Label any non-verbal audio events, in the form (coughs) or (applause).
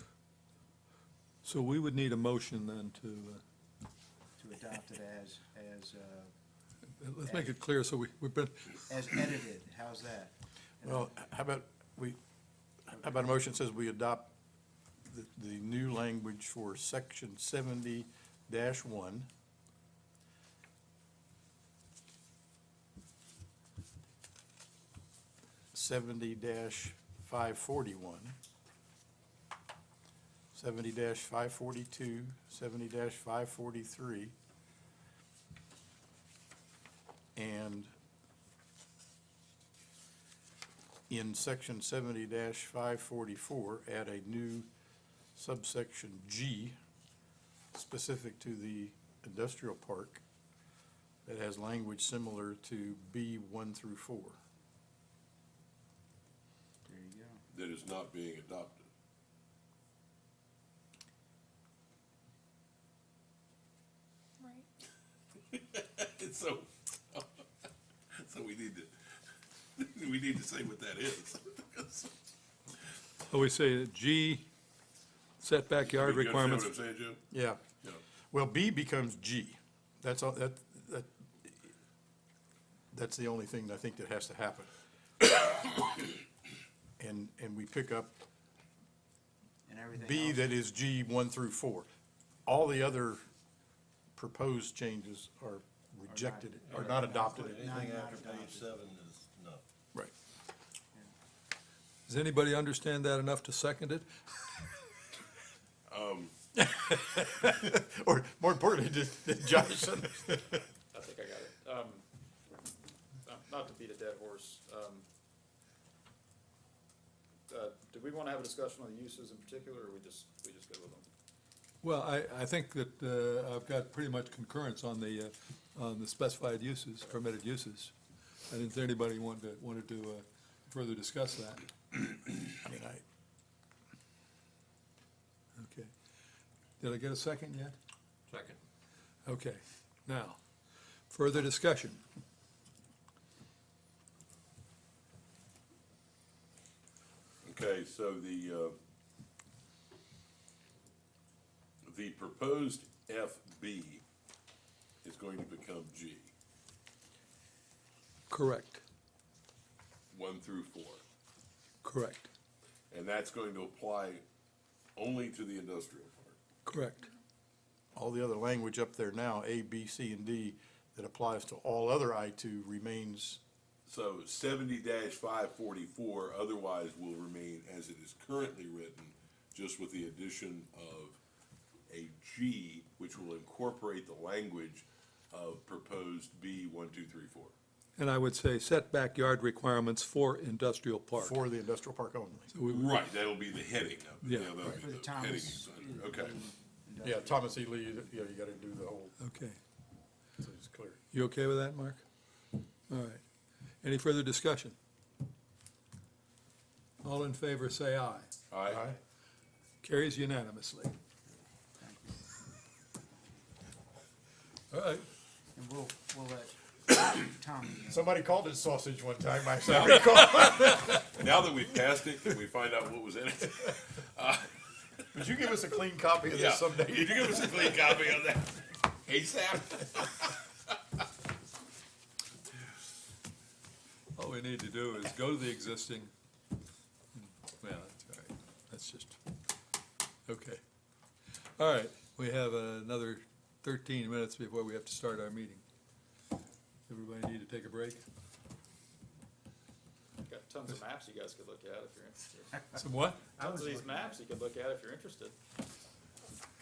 So we would need a motion then to, to adopt it as, as, uh, uh, let's make it clear, so we, we've been, as edited, how's that? Well, how about, we, how about a motion that says we adopt the, the new language for section seventy dash one? Seventy dash five forty-one. Seventy dash five forty-two, seventy dash five forty-three. And in section seventy five forty-four, add a new subsection G specific to the industrial park that has language similar to B one through four. There you go. that is not being adopted. (laughs) Right. So, (laughs) so we need to, (laughs) we need to say what that is. oh, we say G, set backyard You understand requirements. What I'm saying, Jim? Yeah, Yeah. well, B becomes G. That's all, that, that, that's the only thing I think that has to happen. (coughs) And, and we pick up And everything B else- that is G one through four. All the other proposed changes are rejected, are not adopted. Nine, Anything not after adopted. page seven is no. Right. Does anybody understand that enough to second it? (laughs) Or more importantly, just that Josh, I think I got it. Um, not- not to beat a dead horse, um, uh, do we wanna have a discussion on the uses in particular, or we just, we just go with them? Well, I, I think that uh, I've got pretty much concurrence on the, uh, on the specified uses, permitted uses. I didn't think anybody wanted to, wanted to uh, further discuss that. I mean, I, Okay. Did I get a second yet? Second. Okay. Now, further discussion. Okay, so the, uh, the proposed FB is going to become G, Correct, one through four. correct, And that's going to apply only to the industrial park. correct. all the other language up there now, A, B, C, and D, that applies to all other I two remains, So seventy five forty-four otherwise will remain as it is currently written, just with the addition of a G, which will incorporate the language of proposed B one, two, three, four. And I would say set backyard requirements for industrial park. for the industrial park only. Right, that'll be the heading of Yeah, it. that'll right. be For the Mm-hmm. the heading Thomas. under- Okay, Yeah, Thomas E. Lee, you know, you gotta do the whole, Okay. so it's clear. You okay with that, Mark? All right. Any further discussion? All in favor, say aye. aye. Aye. Carries unanimously. Uh, All right. And we'll, we'll let Tommy know. Somebody called it sausage one time, I said, "We call-" Now that we've passed it, can we find out what was in it? would you give us a clean copy of this someday? Could you give us a clean copy of that ASAP? All we need to do is go to the existing. Yeah, that's all right. That's just, okay. All right, we have another thirteen minutes before we have to start our meeting. Everybody need to take a break? Got tons of maps you guys could look at if you're interested. Some what? Tons of these maps you could look at if you're interested.